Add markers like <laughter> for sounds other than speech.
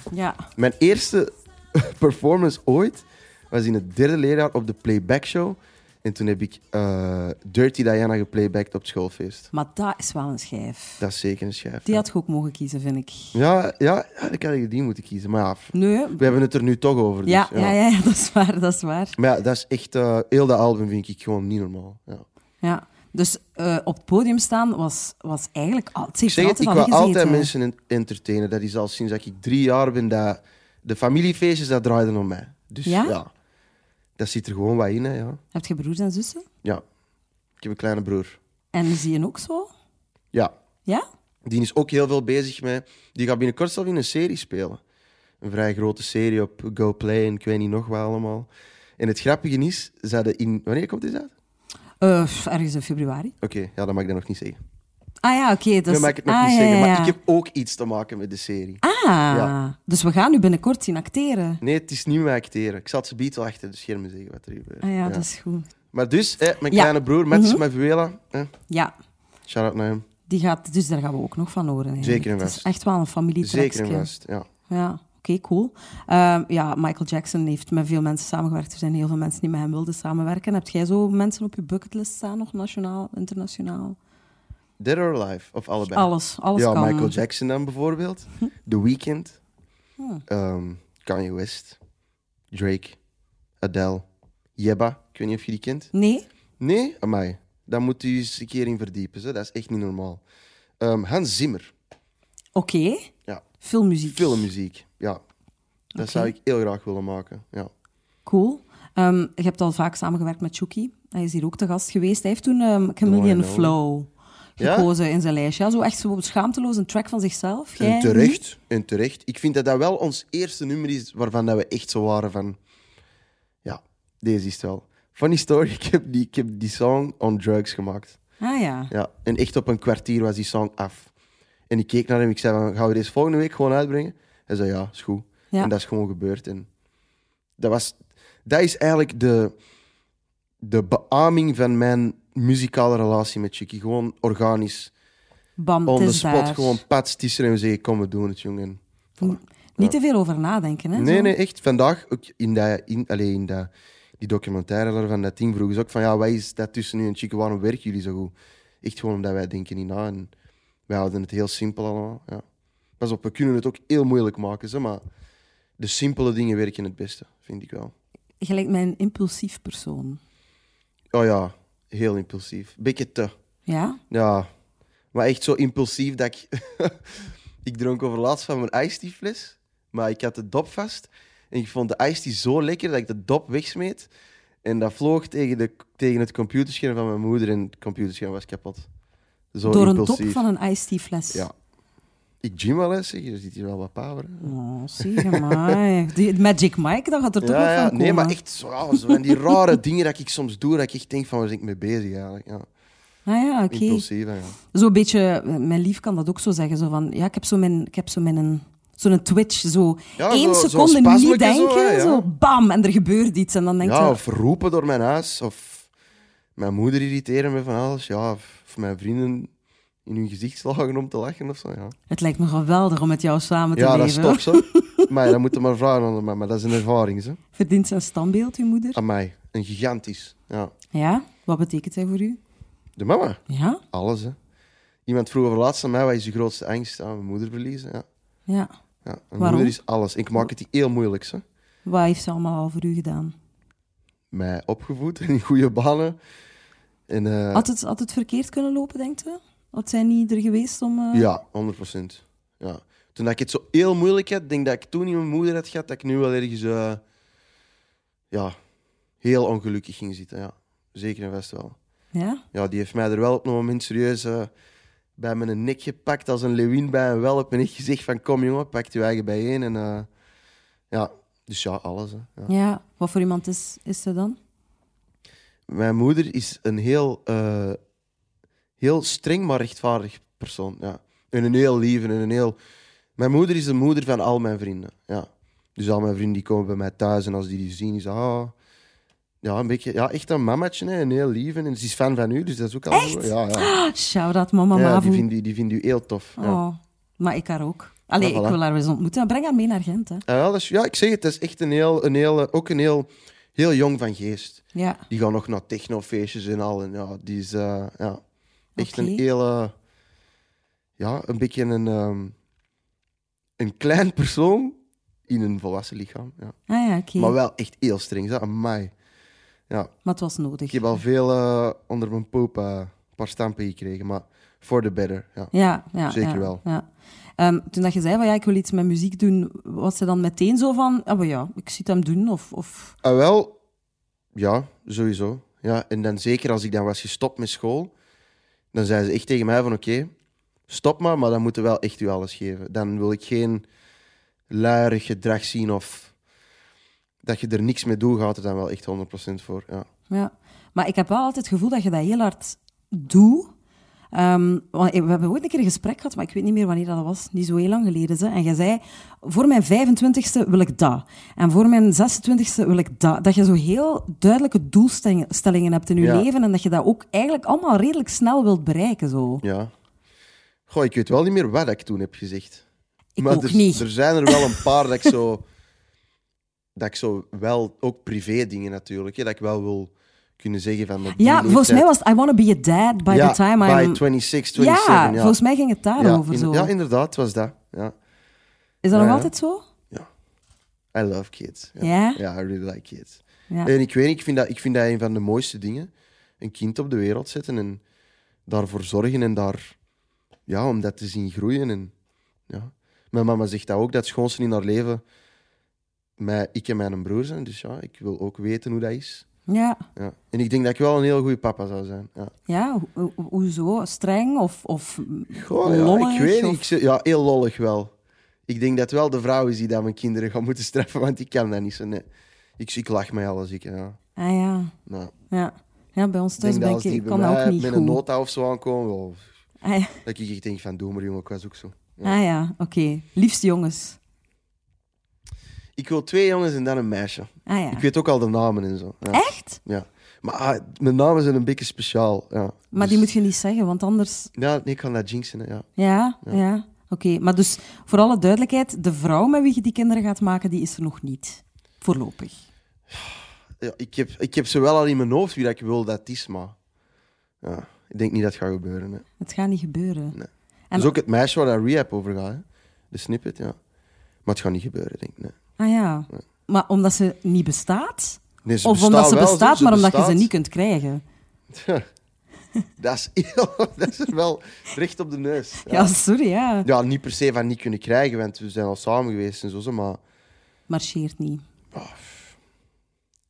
Ja. Mijn eerste <laughs> performance ooit was in het derde leerjaar op de playback show. En toen heb ik eh, Dirty Diana geplaybacked op het schoolfeest. Maar dat is wel een schijf. Dat is zeker een schijf. Die ja. had je ook mogen kiezen, vind ik. Ja, ja, ja, ik had die moeten kiezen. Maar ja, f- Nee. we hebben het er nu toch over. Dus, Ja, ja, ja, <laughs> ja, dat is waar, dat is waar. Maar ja, dat is echt... eh, heel dat album vind ik gewoon niet normaal. Ja. Ja. Dus eh, op het podium staan was, was eigenlijk altijd... Ik zeg het, ik wil altijd mensen en- entertainen. Dat is al sinds dat ik drie jaar ben. Dat, de familiefeestjes, dat draaiden om mij. Dus Ja? ja, dat zit er gewoon wat in. Hè, ja. Heb je broers en zussen? ja, ik heb een kleine broer. En zie je ook zo? Ja, Ja? Die is ook heel veel bezig met. Die gaat binnenkort zelf in een serie spelen. Een vrij grote serie op Go Play en ik weet niet nog wat allemaal. En het grappige is, ze hadden in. Wanneer komt dit uit? Eh, pff, ergens in februari. Oké, ja, dat mag ik dan nog niet zeggen. Ah ja, oké. dus... Dan mag ik het nog ah, niet ja, zeggen. ja, Maar ja. ik heb ook iets te maken met de serie. Ah, Ja. dus we gaan nu binnenkort zien acteren. Nee, het is niet mijn acteren. Ik zal ze beat wel achter de schermen zeggen wat er gebeurt. Ah ja, Ja. dat is goed. Maar dus, hè, mijn Ja. Mhm. kleine broer, Mats Mavuela. Hè, Ja, shout out naar hem. die gaat, dus daar gaan we ook nog van horen. eigenlijk. Zeker en Het is vast. echt wel een Zeker en familietrackje. vast. Ja. Ja, oké, cool. Ehm, ja, Michael Jackson heeft met veel mensen samengewerkt. Er zijn heel veel mensen die met hem wilden samenwerken. Heb jij zo mensen op je bucketlist staan, nog nationaal, internationaal? Dead or Alive? Of allebei? Alles, alles ja, kan. Michael Jackson dan bijvoorbeeld. The Weeknd. Hm. Ehm, Kanye West. Drake. Adele. Jebba. Ik weet niet of je die kent. Nee? Nee? Amai. Daar moet u eens een keer in verdiepen. Zo. Dat is echt niet normaal. Ehm, Hans Zimmer. Oké. Ja. Filmmuziek. Filmmuziek. Ja. Dat zou Oké. ik heel graag willen maken. Ja. Cool. Ehm je hebt al vaak samengewerkt met Chucky. Hij is hier ook te gast geweest. Hij heeft toen ehm Chameleon Mooi, nou. Flow Ja? gekozen in zijn lijstje. Ja, zo echt zo schaamteloos een track van zichzelf. Jij En niet? terecht, en terecht. Ik vind dat dat wel ons eerste nummer is waarvan dat we echt zo waren van... Ja, deze is het wel. Funny story, <laughs> ik heb die, ik heb die song on drugs gemaakt. Ah ja. Ja, en echt op een kwartier was die song af. En ik keek naar hem, ik zei van, gaan we deze volgende week gewoon uitbrengen? Hij zei, ja, is goed. Ja. En dat is gewoon gebeurd. En dat, was, dat is eigenlijk de, de beaming van mijn muzikale relatie met Chicky. Gewoon organisch, Bam, on het the is spot, daar. gewoon pats tissen en we zeggen, kom, we doen het, jongen. Niet te veel over nadenken, hè? Nee, zo. nee, echt. Vandaag, ook in, dat, in, allee, in dat, die documentaire daarvan, dat ding vroegen ze ook van, ja, wat is dat tussen u en Chico? Waarom werken jullie zo goed? Echt gewoon omdat wij denken niet na en wij houden het heel simpel allemaal. Ja. Pas op, we kunnen het ook heel moeilijk maken, zeg maar de simpele dingen werken het beste, vind ik wel. Gelijk mijn impulsief persoon. Oh ja, heel impulsief. Beetje te. Ja? Ja, maar echt zo impulsief dat ik... <laughs> ik dronk overlaatst van mijn iced tea fles, maar ik had de dop vast. En ik vond de iced tea zo lekker dat ik de dop wegsmeet. En dat vloog tegen, de, tegen het computerscherm van mijn moeder en het computerscherm was kapot. Zo Door een impulsief. top van een iced tea fles. Ja. Ik gym wel eens, zeg. Er zit hier wel wat power. hè. Oh, zie je maar. <laughs> Die Magic Mike, dat gaat er toch wel van komen. Nee, maar echt zo, ja, zo van die rare <laughs> dingen dat ik soms doe, dat ik echt denk van, waar ben ik mee bezig eigenlijk? Ja. Ah ja, oké. Impulsief, hè, ja. Zo'n beetje, eh, mijn lief kan dat ook zo zeggen. Zo van, ja, ik heb zo mijn, ik heb zo mijn een, zo'n twitch, zo Ja, één zo- zo'n seconde niet spasmetje zo, denken, zo, hè, ja. bam, en er gebeurt iets. En dan denk Ja, je, of roepen door mijn huis, of mijn moeder irriteren me van alles, ja, of, of mijn vrienden in hun gezicht slagen om te lachen of zo, ja. het lijkt me geweldig om met jou samen te Ja, dat is leven. tof, <laughs> zo. Maar ja, dat moet je maar vragen aan mij, maar dat is een ervaring, zo. <laughs> Verdient zijn standbeeld, uw moeder? Aan mij, een gigantisch, ja. Ja? Wat betekent hij voor u? De mama, Ja? alles, hè. Iemand vroeg over laatst aan mij, wat is je grootste angst? aan mijn moeder verliezen, ja. Ja. ja. Mijn Waarom? moeder is alles. Ik maak het heel moeilijk, zo. Wat heeft ze allemaal al voor u gedaan? mij opgevoed <laughs> in goede banen. En, eh, Had het, had het verkeerd kunnen lopen, denkt u? Had zij niet er geweest om... eh, Ja, 100 procent. Ja. Toen dat ik het zo heel moeilijk had, denk dat ik toen niet mijn moeder had gehad, dat ik nu wel ergens eh, ja, heel ongelukkig ging zitten. Ja. Zeker en vast wel. ja? Ja, die heeft mij er wel op een moment serieus eh, bij mijn nek gepakt als een leeuwin bij een welp. En echt gezegd van, kom jongen, pak je eigen bijeen. En, eh, ja, dus ja, alles. Hè. Ja. Ja, wat voor iemand is, is ze dan? Mijn moeder is een heel, eh, heel streng, maar rechtvaardig persoon. Ja. En een heel lieve en een heel... Mijn moeder is de moeder van al mijn vrienden. Ja. Dus al mijn vrienden die komen bij mij thuis en als die die zien, is dat... ah, ja, een beetje, ja, echt een mammatje, hè, een heel lieve. En ze is fan van u, dus dat is ook al... Echt? Ja, ja. Ah, shout-out, mama ja die, Mavo. vindt, u- die vindt u heel tof. Ja. Oh, maar ik haar ook. Allee, Ja, ik voilà. wil haar eens ontmoeten. Breng haar mee naar Gent, hè. Ja, dat is- ja, ik zeg het, dat is echt een heel, een heel, eh, ook een heel, heel jong van geest. Ja. Die gaan nog naar technofeestjes en al. En ja, die is eh, ja, echt Oké. een hele... Ja, een beetje een, ehm, een klein persoon in een volwassen lichaam. Ja. Ah ja, oké. Maar Maar, wel echt heel streng. Zeg, amai. Ja, het was nodig. ik heb al veel eh, onder mijn poep eh, een paar stampen gekregen, maar for the better. Ja. Ja, ja. Zeker ja, wel. Ja. Ehm, toen dat je zei van ja, ik wil iets met muziek doen, was ze dan meteen zo van, ah, maar ja, ik zie het hem doen? Of, of... Ah, wel, ja, sowieso. Ja, en dan zeker als ik dan was gestopt met school, dan zei ze echt tegen mij van oké, stop maar, maar dan moeten wel echt u alles geven. Dan wil ik geen luierig gedrag zien of dat je er niks mee doet, gaat er dan wel echt 100% voor. Ja. Ja. Maar ik heb wel altijd het gevoel dat je dat heel hard doet. Ehm, want we hebben ooit een keer een gesprek gehad, maar ik weet niet meer wanneer dat was. Niet zo heel lang geleden. Ze. En jij zei, voor mijn 25ste wil ik dat. En voor mijn 26ste wil ik dat. Dat je zo heel duidelijke doelstellingen hebt in je Ja. leven. En dat je dat ook eigenlijk allemaal redelijk snel wilt bereiken. Zo. ja. Goh, ik weet wel niet meer wat ik toen heb gezegd. Ik maar ook er, niet. er zijn er wel een paar dat ik <laughs> zo... Dat ik zo wel, ook privé dingen natuurlijk, hè, dat ik wel wil kunnen zeggen van... op die Ja, volgens mij leeftijd- was het I Wanna Be a Dad by ja, the time by I'm... 26, 27. ja, Ja, volgens mij ging het ja, daarover in- zo. Ja, inderdaad, het was dat. Ja. Is dat nog ja. altijd zo? I love kids. Ja, Ja? I really like kids. Ja. En ik weet niet, ik vind, dat, ik vind dat een van de mooiste dingen. Een kind op de wereld zetten en daarvoor zorgen en daar, ja, om dat te zien groeien. En, ja. Mijn mama zegt dat ook, dat het schoonste in haar leven mij, ik en mijn broer zijn. Dus ja, ik wil ook weten hoe dat is. Ja. Ja. En ik denk dat ik wel een heel goede papa zou zijn. Ja. Ja, ho- ho- hoezo? Streng of, of m, Goh, ja, lollig? ik weet of- niet. Ik zeg- Ja, heel lollig wel. Ik denk dat wel de vrouw is die dat mijn kinderen gaat moeten <laughs> straffen, want ik kan dat niet zo. Nee. Ik, ik lach mij alles. Ik, ja. Ah ja, Nou, ja. ja bij ons ik thuis denk dat ben ik, als die ik bij kan dat mij ook niet met goed. een nota of zo aankomen, wel, Ah ja, dat ik echt denk van doe maar jongen, ik was ook zo. ah, ja. oké. Liefste jongens. Ik wil twee jongens en dan een meisje. Ah ja. Ik weet ook al de namen en zo. Ja. Echt? Ja. Maar ah, mijn namen zijn een beetje speciaal. Ja. Dus- Maar die moet je niet zeggen, want anders... Ja, nee, ik kan dat jinxen. hè, Ja. Ja, ja. Oké, maar dus voor alle duidelijkheid, de vrouw met wie je die kinderen gaat maken, die is er nog niet. Voorlopig. Ja, ik, heb, ik heb ze wel al in mijn hoofd wie dat ik wil dat is, maar ja, ik denk niet dat het gaat gebeuren. Hè. Het gaat niet gebeuren. Nee. En- Dus ook het meisje waar dat rehab over gaat, hè? de snippet, ja. Maar het gaat niet gebeuren, denk ik. Nee, Ah ja. Maar omdat ze niet bestaat? Nee, ze of omdat bestaan ze wel, bestaat, maar omdat je bestaat. ze niet kunt krijgen? Dat is, heel- <laughs> dat is er wel recht op de neus. Ja, sorry, ja. Ja, niet per se van niet kunnen krijgen, want we zijn al samen geweest en zo, zo, maar Marcheert niet.